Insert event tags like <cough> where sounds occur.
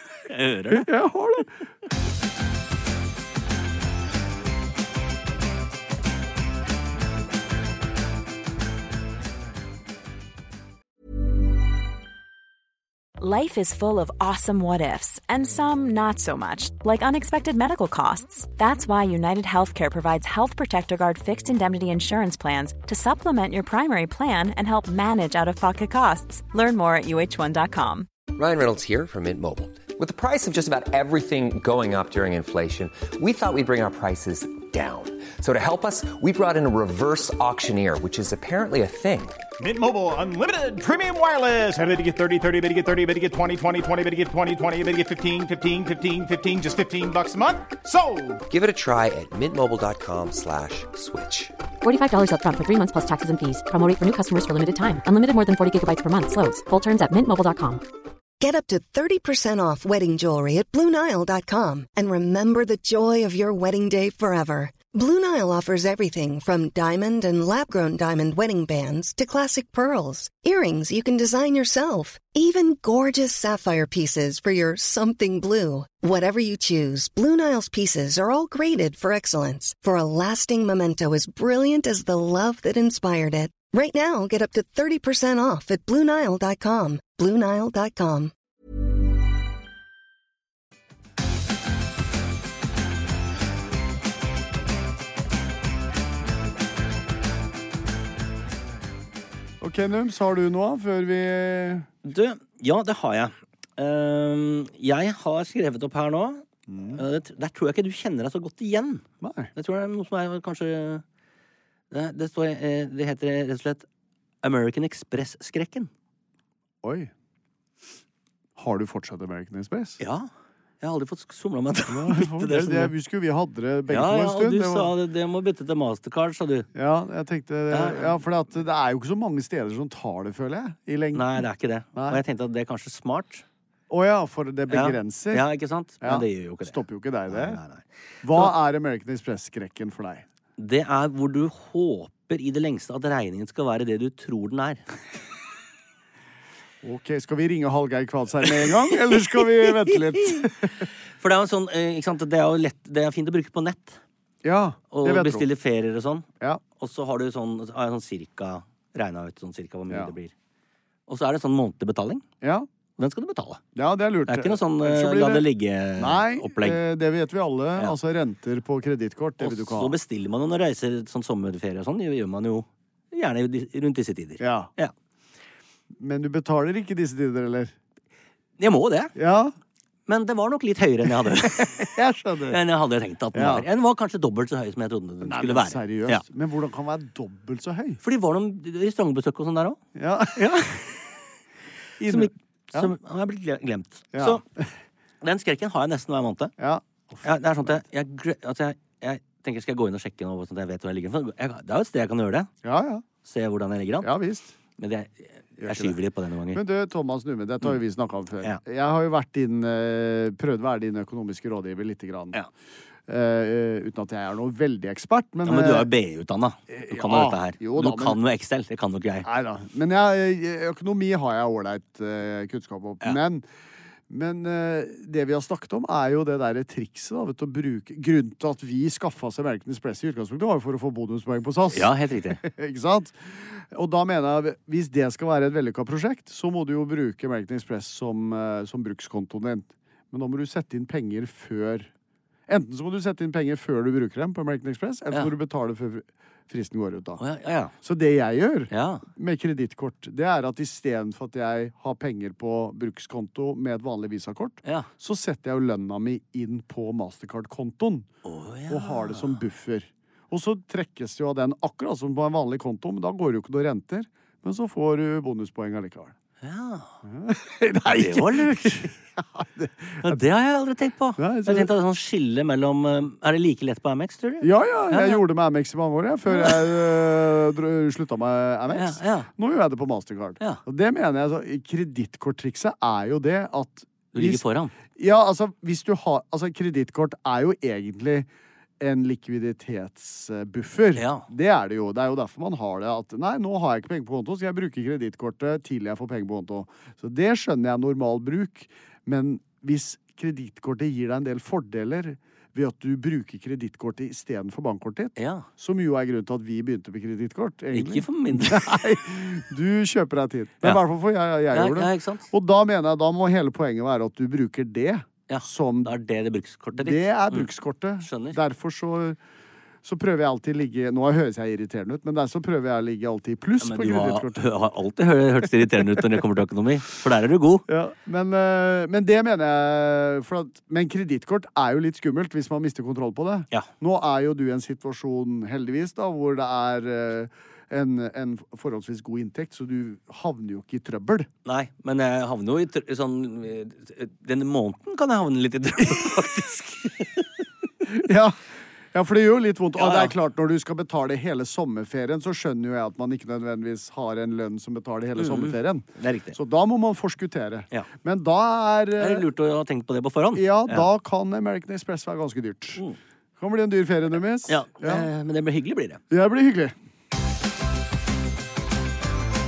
Jeg hører det. Jeg har det. Life is full of awesome what ifs, and some not so much, like unexpected medical costs. That's why United Healthcare provides Health Protector Guard fixed indemnity insurance plans to supplement your primary plan and help manage out of pocket costs. Learn more at uh1.com. Ryan Reynolds here from Mint Mobile. With the price of just about everything going up during inflation, we thought we'd bring our prices down. So to help us, we brought in a reverse auctioneer, which is apparently a thing. Mint Mobile unlimited premium wireless. Ready to get 30, 30, bet you get 30, bet you get 20, 20, 20, bet you get 20, 20, bet you get 15, 15, 15, 15 just 15 bucks a month. So, Give it a try at mintmobile.com slash switch. $45 upfront for three months plus taxes and fees. Promo rate for new customers for limited time. Unlimited more than 40 gigabytes per month. Slows. Full terms at mintmobile.com. Get up to 30% off wedding jewelry at BlueNile.com and remember the joy of your wedding day forever. Blue Nile offers everything from diamond and lab-grown diamond wedding bands to classic pearls, earrings you can design yourself, even gorgeous sapphire pieces for your something blue. Whatever you choose, Blue Nile's pieces are all graded for excellence for a lasting memento as brilliant as the love that inspired it. Right now, get up to 30% off at BlueNile.com. BlueNile.com. Kenums, har du noe før vi Du, ja, det har jeg. Ehm, jeg har skrevet opp her nå. Mm. Eh, det tr- Der tror jeg ikke du kjenner deg så godt igjen. Nei. Jeg tror det er noe som er kanskje Det, det, står, eh, det heter rett og slett American Express-skrekken. Oi. Har du fortsatt American Express? Ja. Jeg har aldri fått somla meg til å Det, bytte det, det. skjønner jeg du. husker vi hadde det begge ja, to ja, en og stund. du det var- sa det, det må bytte til Mastercard, sa du. Ja, jeg tenkte Ja. Ja, for at det er jo ikke så mange steder som tar det, føler jeg. I lengden. Nei, det er ikke det. Nei. Og jeg tenkte at det er kanskje smart. Å ja, for det Ja. begrenser. Ja, ikke sant? Ja. Men det gjør jo ikke det. Stopper jo ikke deg, det. Nei, nei, nei. Hva er American Express-skrekken for deg? Det er hvor du håper i det lengste at regningen skal være det du tror den er. Ok, Skal vi ringe Hallgeir Kvadsheim med en gang, eller skal vi vente litt? <laughs> For det er jo sånn, eh, ikke sant, det er jo lett, det er fint å bruke på nett. Ja, Og det vet du. bestille ferier og sånn. Ja. Og så har du sånn, har jeg sånn cirka regna ut sånn cirka hvor mye Ja. det blir. Og så er det sånn månedlig betaling. Ja. Og Den skal du betale. ja, det er lurt. Det er ikke noe sånn Ellers så eh, blir la det Nei, ligge-opplegg. eh, det vet vi alle. Ja. Altså renter på kredittkort, det Og vil du ikke ha. så bestiller man jo når reiser sånn sommerferie og sånn. Det gjør man jo gjerne i dis- rundt disse tider. Ja. Ja. Men du betaler ikke disse tider, eller? Jeg må det. Ja, Men det var nok litt høyere enn jeg hadde <laughs> jeg skjønner. Enn jeg hadde tenkt at den Ja. var. Den var kanskje dobbelt så høy som jeg trodde den Nei, skulle men være. Seriøst. Ja. Men hvordan kan den være dobbelt så høy? Fordi var det noen restaurantbesøk og sånn der òg? Ja. Som, Inne- ikk- som han er blitt gle- glemt. Ja. Så den skrekken har jeg nesten hver måned. ja. Jeg, det er sånn at jeg, jeg, gle- altså jeg, jeg tenker skal jeg gå inn og sjekke nå, sånn at jeg vet hvor jeg ligger. For jeg, det er jo et sted jeg kan gjøre det. Ja, ja. Se hvordan jeg ligger an. Ja visst. Men det, jeg, jeg skyver litt på det noen ganger. Men du, Thomas Numme, dette har jo vi snakka om før. Mm. Ja. Jeg har jo vært din, eh, prøvd å være din økonomiske rådgiver lite grann. Ja. Eh, eh, uten at jeg er noe veldig ekspert, men, ja, men du er eh, jo BI-utdanna. Du kan jo ja, dette her. jo du da, men- kan jo Excel. Det kan jo ikke jeg. Nei da. Men jeg, eh, økonomi har jeg ålreit eh, kunnskap om. Men, men eh, det vi har snakket om, er jo det derre trikset. Da, vet du, å bruke, grunnen til at vi skaffa oss American Express i utgangspunktet, var jo for å få bonuspoeng på SAS. Ja, helt riktig. <laughs> Ikke sant? Og da mener jeg, hvis det skal være et vellykka prosjekt, så må du jo bruke American Express som, eh, som brukskontoen din. Men da må du sette inn penger før Enten så må du sette inn penger før du bruker dem på American Express, eller Ja. så må du betale før fristen går ut. Å, da. ja, ja, ja. Så det jeg gjør ja. med kredittkort, det er at istedenfor at jeg har penger på brukskonto med et vanlig visakort, Ja. så setter jeg jo lønna mi inn på Mastercard-kontoen og har det som buffer. Og så trekkes jo av den akkurat som på en vanlig konto, men da går det jo ikke noen renter. Men så får du bonuspoeng allikevel. <laughs> Nei, det var lurt! <laughs> Ja, det har jeg aldri tenkt på. Nei, så- Jeg tenkte at det er sånn skille mellom eh, Er det like lett på Amex, tror du? Ja, ja, jeg ja. gjorde det med Amex i mange år, jeg, før jeg øh, dro- slutta med Amex. Ja, ja. Nå gjør jeg det på Mastercard. Ja. Og det mener jeg, så Kredittkorttrikset er jo det at Du ligger foran. Ja, altså, hvis du har Altså, kredittkort er jo egentlig en likviditetsbuffer. Ja. Det er det jo. Det er jo derfor man har det. At nei, nå har jeg ikke penger på konto, så jeg bruker kredittkortet til jeg får penger på konto. Så det skjønner jeg er normal bruk. Men hvis kredittkortet gir deg en del fordeler ved at du bruker kredittkortet istedenfor bankkortet ditt, Ja. som jo er grunnen til at vi begynte med kredittkort, egentlig. Ikke for min del. <laughs> Nei, du kjøper deg tid. Men i Ja. hvert fall for jeg, jeg, Ja, gjorde det. ja, ikke sant? Og da mener jeg, da må hele poenget være at du bruker det Ja, som Da er det det brukskortet ditt. Det er brukskortet. Skjønner. Derfor så, så prøver jeg alltid å ligge Nå høres jeg irriterende ut, men der så prøver jeg å ligge alltid i pluss Men på du har, kredittkortet. <laughs> har alltid hø- hørtes irriterende ut når det kommer til økonomi, for der er du god. Ja, men, eh, men det mener jeg for at, Men kredittkort er jo litt skummelt hvis man mister kontroll på det. Ja. Nå er jo du i en situasjon, heldigvis, da, hvor det er eh, en, en forholdsvis god inntekt, så du havner jo ikke i trøbbel. Nei, men jeg havner jo i tr sånn eh, Denne måneden kan jeg havne litt i trøbbel, <laughs> faktisk. <laughs> Ja. ja, for det gjør jo litt vondt. Ja, Og det ja. er klart, når du skal betale hele sommerferien, så skjønner jo jeg at man ikke nødvendigvis har en lønn som betaler hele sommerferien. Mm. Det er riktig. Så da må man forskuttere. Ja. Men da er, Det er eh, lurt å ha tenkt på det på forhånd. Ja, da kan American Express være ganske dyrt. Kan bli en dyr ferie, Nummis. Mm. Ja, eh, Men det blir hyggelig, blir det. Det blir hyggelig.